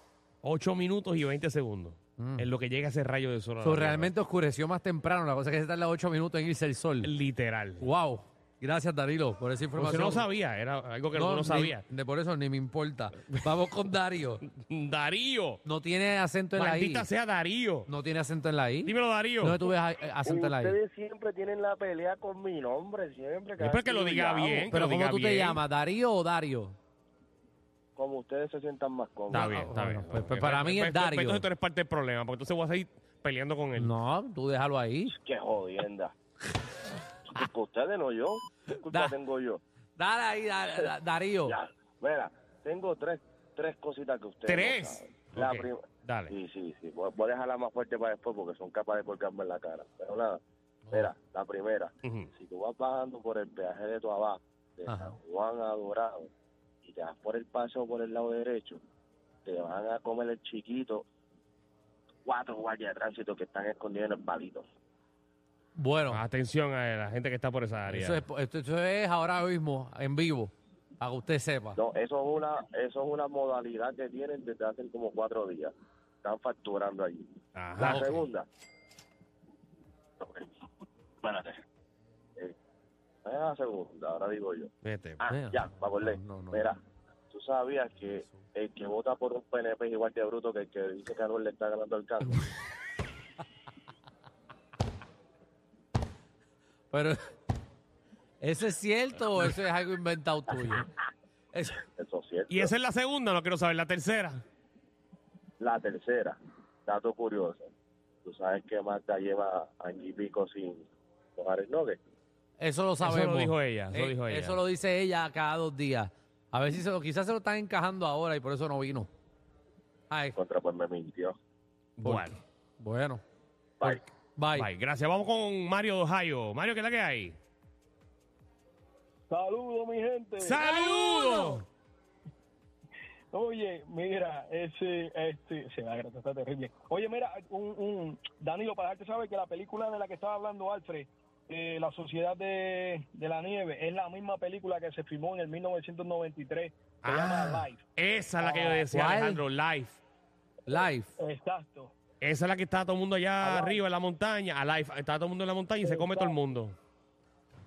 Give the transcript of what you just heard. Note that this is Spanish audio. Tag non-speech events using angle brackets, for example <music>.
8 minutos y 20 segundos Mm. en lo que llega ese rayo de sol a la So, Tierra. realmente oscureció más temprano. La cosa es que se tarda 8 minutos en irse el sol. Literal. Wow. Gracias, Danilo, por esa Porque información. no sabía, era algo que no, ni- sabía. de por eso ni me importa. Vamos <laughs> con Darío. Darío. No tiene acento en la I. Maldita sea Darío. No tiene acento en la I. Dímelo, Darío. ¿Dónde tú ves a- eh, acento en la I? siempre tienen la pelea con mi nombre, siempre. Es porque lo diga bien. que Pero lo ¿cómo diga tú te bien. llamas? ¿Darío o Dario? Como ustedes se sientan más cómodos. Está Ah, bien, está bueno, bien. pues- pues para mí es Pues- pues Darío. Entonces tú eres parte del problema, porque entonces voy a seguir peleando con él. No, tú déjalo ahí. <laughs> Qué jodienda. Culpa ustedes, no yo. Culpa Da. tengo yo. Dale ahí, da- da- Darío. Ya, mira, tengo tres, tres cositas que ustedes. no Tres. saben. La Ok, prima- Dale. Sí, sí, sí. Voy, voy a dejarla más fuerte para después porque son capaces de colgarme en la cara. Pero nada, mira, la primera. Ujú. Si tú vas bajando por el peaje de tu abajo, de Ajá. San Juan a Dorado, y te vas por el paseo por el lado derecho, te van a comer el chiquito cuatro guardias de tránsito que están escondidos en el palito. Bueno, Ah, Atención a la gente que está por esa área. eso es, esto, esto es ahora mismo, en vivo, para que usted sepa. No, eso es una, eso es una modalidad que tienen desde hace como cuatro días. Están facturando allí. Ajá. La ok. segunda. Ok. Espérate. Eh, es la segunda, ahora digo yo. Vete. Ah, Mira. ya, me acordé. No, no, no. Mira, tú sabías que el que vota por un PNP es igual de bruto que el que dice que Anuel le está ganando <laughs> el caso. Pero, <laughs> ¿eso es cierto o eso es algo inventado tuyo? Eso- Eso es cierto. Y esa es la segunda, no quiero saber la tercera. La tercera, dato curioso. Tú sabes que Marta lleva año y pico sin tocar el nogue. Eso lo lo sabemos. Eh, dijo ella, eso lo dijo ella. Eso lo dice ella cada dos días. A ver si se lo, quizás se lo están encajando ahora y por eso no vino. Ay, Contra, pues me mintió. Bueno, bueno. Bye. Bye. bye. Gracias. Vamos con Mario de Ohio. Mario, ¿qué es la que hay? Saludos, mi gente. ¡Saludos! Oye, mira, ese, este, se la grata, está terrible. Oye, mira, un, un Danilo, para darte sabe que la película de la que estaba hablando Alfred, eh, La Sociedad de, de la Nieve, es la misma película que se filmó en el 1993, se Ah. llama Life. Esa es la que yo decía, ¿Cuál? Alejandro, live. Live. Exacto. Esa es la que está todo el mundo allá Alive. arriba en la montaña. Alive. Está todo el mundo en la montaña y se come todo el mundo.